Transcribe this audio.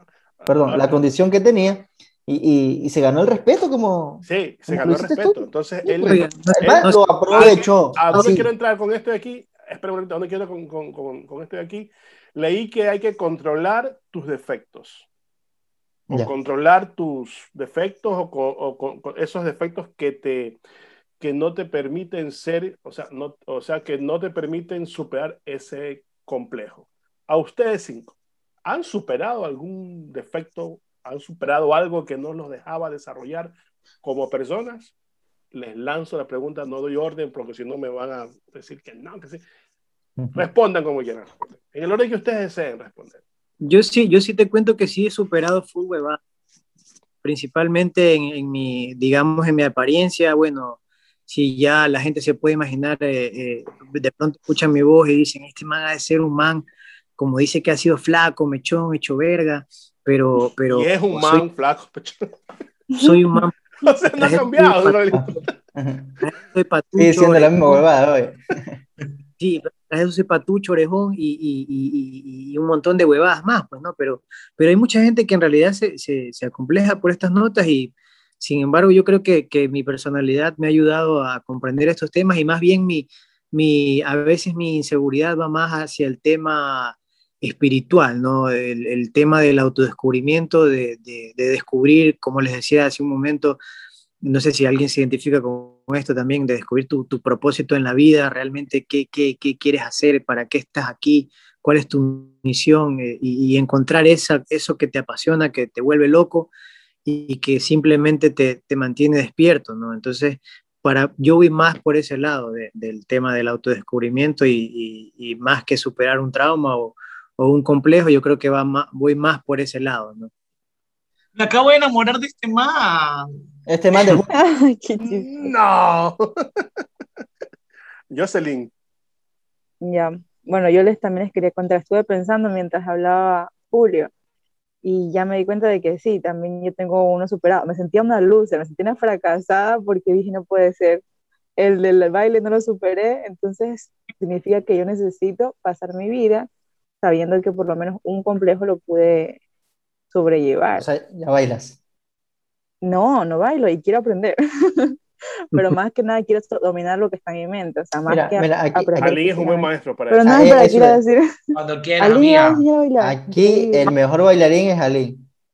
perdón, la condición que tenía y, y- y se ganó el respeto como... Sí, se Como ganó el respeto. tú. Entonces, Sí, él, sé, lo aprovechó. ¿A dónde quiero entrar con esto de aquí? Espera un momento, ¿a dónde quiero con, con, con, con esto de aquí? Leí que hay que controlar tus defectos. O controlar tus defectos o, esos defectos que te que no te permiten ser, o sea, no, o sea, que no te permiten superar ese complejo. A ustedes cinco, ¿han superado algún defecto? ¿Han superado algo que no los dejaba desarrollar como personas? Les lanzo la pregunta, no doy orden porque si no me van a decir que no, que sí. Respondan como quieran. En el orden que ustedes deseen responder. Yo sí, yo sí te cuento que sí he superado full huevada. Principalmente en, en mi, digamos, en mi apariencia, bueno, si ya la gente se puede imaginar, eh, eh, de pronto escuchan mi voz y dicen, este man ha de ser un man, como dice que ha sido flaco, mechón, hecho verga, pero, pero y es un soy, man flaco. soy un man, o sea, no ha cambiado. ¿no? soy patucho, Sigue siendo la misma orejón, huevada, oye. Sí, tras eso soy patucho, orejón y- y- y- y un montón de huevadas más, pues, ¿no? Pero, pero hay mucha gente que en realidad se, se, se acompleja por estas notas y, sin embargo, yo creo que, que mi personalidad me ha ayudado a comprender estos temas y más bien mi, mi, a veces mi inseguridad va más hacia el tema espiritual, ¿no? El, el tema del autodescubrimiento, de, de, de descubrir, como les decía hace un momento, no sé si alguien se identifica con esto también, de descubrir tu, tu propósito en la vida, realmente qué, qué, qué quieres hacer, para qué estás aquí, cuál es tu misión eh, y, encontrar esa, eso que te apasiona, que te vuelve loco y, que simplemente te, te mantiene despierto, ¿no? Entonces, para, yo voy más por ese lado de- del tema del autodescubrimiento y, y- más que superar un trauma o, o un complejo, yo creo que va más, voy más por ese lado. Me acabo de enamorar de este man. Este man de... Ay, qué chistoso. No. Jocelyn, Ya, bueno, yo les también les quería contar, estuve pensando mientras hablaba Julio y ya me di cuenta de que sí, también yo tengo uno superado. Me sentía una luz, me sentía una fracasada porque dije, no puede ser. El del baile no lo superé, entonces significa que yo necesito pasar mi vida sabiendo que por lo menos un complejo lo pude sobrellevar. O sea, ya bailas. No, no bailo y quiero aprender. Pero más que nada quiero dominar lo que está en mi mente, o sea, más Mira, que mira, aquí- aprender Ali es un buen maestro para Pero eso. no Ah, es para eso ir a es. decir, Cuando quiera, Ali, amiga. Aquí el mejor bailarín es Ali.